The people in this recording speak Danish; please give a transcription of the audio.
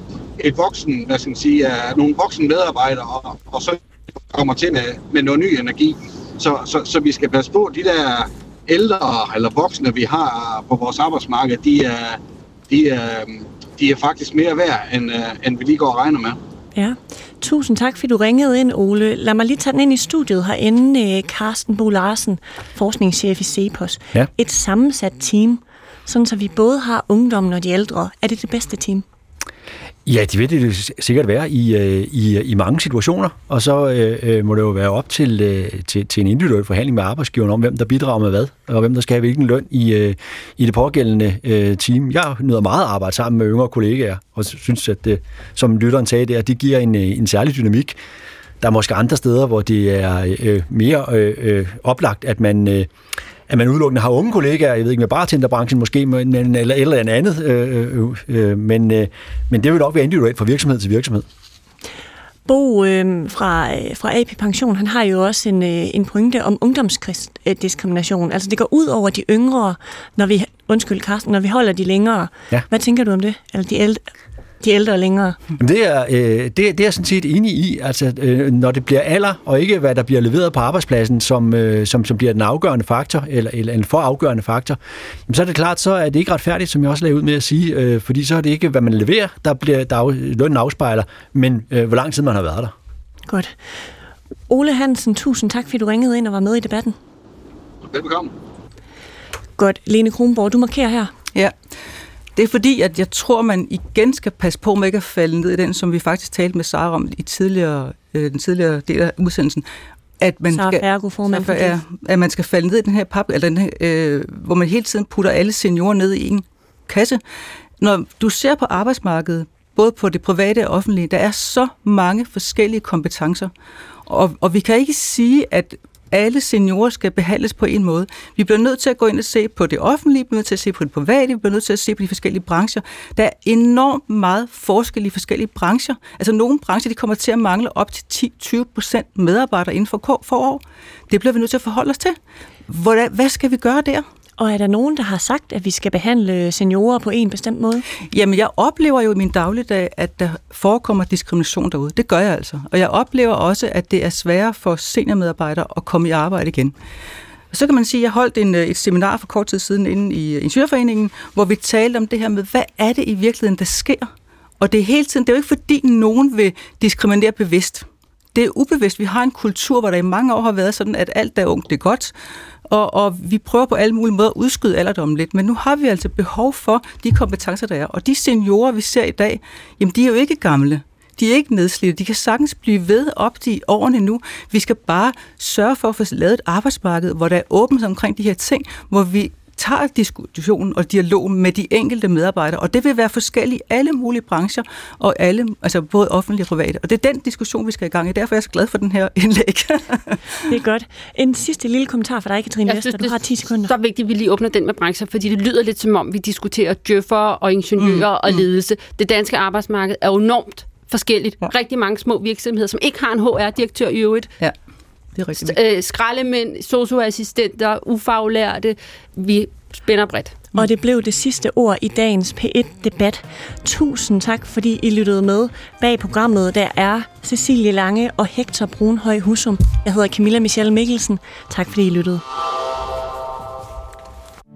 et voksen, hvad skal man sige, uh, nogle voksne medarbejdere, og, og så kommer til med, med noget ny energi. Så, så, så vi skal passe på, de der ældre eller voksne, vi har på vores arbejdsmarked, de er, de er, de er faktisk mere værd, end, øh, end vi lige går og regner med. Ja, tusind tak, fordi du ringede ind, Ole. Lad mig lige tage den ind i studiet herinde. Carsten Bo Larsen, forskningschef i CEPOS. Ja. Et sammensat team, sådan så vi både har ungdommen og de ældre. Er det det bedste team? Ja, de vil det sikkert være i, øh, i, i mange situationer, og så øh, øh, må det jo være op til, øh, til, til en individuel forhandling med arbejdsgiveren om, hvem der bidrager med hvad, og hvem der skal have hvilken løn i, øh, i det pågældende øh, team. Jeg nyder meget at arbejde sammen med yngre kollegaer, og synes, at det, som lytteren sagde der, det giver en, øh, en særlig dynamik. Der er måske andre steder, hvor det er øh, mere øh, øh, oplagt, at man... Øh, at man udelukkende har unge kollegaer, jeg ved ikke med bartenderbranchen måske, men, eller, eller andet, øh, øh, øh, men, øh, men det vil nok være individuelt fra virksomhed til virksomhed. Bo øh, fra, øh, fra AP Pension, han har jo også en, øh, en pointe om ungdomsdiskrimination. Altså det går ud over de yngre, når vi, undskyld Carsten, når vi holder de længere. Ja. Hvad tænker du om det? Eller de ældre, de ældre længere? Det er, øh, det, det er jeg sådan set enig i, altså øh, når det bliver alder, og ikke hvad der bliver leveret på arbejdspladsen, som, øh, som, som bliver den afgørende faktor, eller, eller en for afgørende faktor, jamen, så er det klart, så er det ikke retfærdigt, som jeg også lagde ud med at sige, øh, fordi så er det ikke, hvad man leverer, der bliver der af, lønnen afspejler, men øh, hvor lang tid man har været der. Godt. Ole Hansen, tusind tak, fordi du ringede ind og var med i debatten. Velbekomme. Godt. Lene Kronborg, du markerer her. Ja, det er fordi, at jeg tror, man igen skal passe på med ikke at falde ned i den, som vi faktisk talte med Sara om i tidligere, øh, den tidligere del af udsendelsen. At man Sara skal, Fergo, formand for ja, at man skal falde ned i den her pap, eller den her, øh, hvor man hele tiden putter alle seniorer ned i en kasse. Når du ser på arbejdsmarkedet, både på det private og offentlige, der er så mange forskellige kompetencer. Og, og vi kan ikke sige, at alle seniorer skal behandles på en måde. Vi bliver nødt til at gå ind og se på det offentlige, vi bliver nødt til at se på det private, vi bliver nødt til at se på de forskellige brancher. Der er enormt meget forskel i forskellige brancher. Altså nogle brancher, de kommer til at mangle op til 10-20 procent medarbejdere inden for få år. Det bliver vi nødt til at forholde os til. Hvordan, hvad skal vi gøre der? Og er der nogen, der har sagt, at vi skal behandle seniorer på en bestemt måde? Jamen, jeg oplever jo i min dagligdag, at der forekommer diskrimination derude. Det gør jeg altså. Og jeg oplever også, at det er sværere for seniormedarbejdere at komme i arbejde igen. Så kan man sige, at jeg holdt en, øh, et seminar for kort tid siden inde i Ingeniørforeningen, hvor vi talte om det her med, hvad er det i virkeligheden, der sker? Og det er hele tiden, det er jo ikke fordi, nogen vil diskriminere bevidst. Det er ubevidst. Vi har en kultur, hvor der i mange år har været sådan, at alt der er ungt, det er godt. Og, og vi prøver på alle mulige måder at udskyde alderdommen lidt, men nu har vi altså behov for de kompetencer, der er. Og de seniorer, vi ser i dag, jamen de er jo ikke gamle. De er ikke nedslidte. De kan sagtens blive ved op til årene nu. Vi skal bare sørge for at få lavet et arbejdsmarked, hvor der er åbent omkring de her ting, hvor vi tager diskussionen og dialogen med de enkelte medarbejdere, og det vil være forskelligt i alle mulige brancher, og alle, altså både offentlige og private. Og det er den diskussion, vi skal i gang i. Derfor er jeg så glad for den her indlæg. det er godt. En sidste lille kommentar fra dig, Katrine Vester. Du har 10 sekunder. Så er vigtigt, at vi lige åbner den med brancher, fordi det lyder lidt som om, vi diskuterer djøffer og ingeniører mm, og ledelse. Det danske arbejdsmarked er enormt forskelligt. Ja. Rigtig mange små virksomheder, som ikke har en HR-direktør i øvrigt. Ja. Det er rigtigt. Øh, skraldemænd, socioassistenter, ufaglærte. Vi spænder bredt. Og det blev det sidste ord i dagens P1-debat. Tusind tak, fordi I lyttede med. Bag programmet der er Cecilie Lange og Hector Brunhøj Husum. Jeg hedder Camilla Michelle Mikkelsen. Tak fordi I lyttede.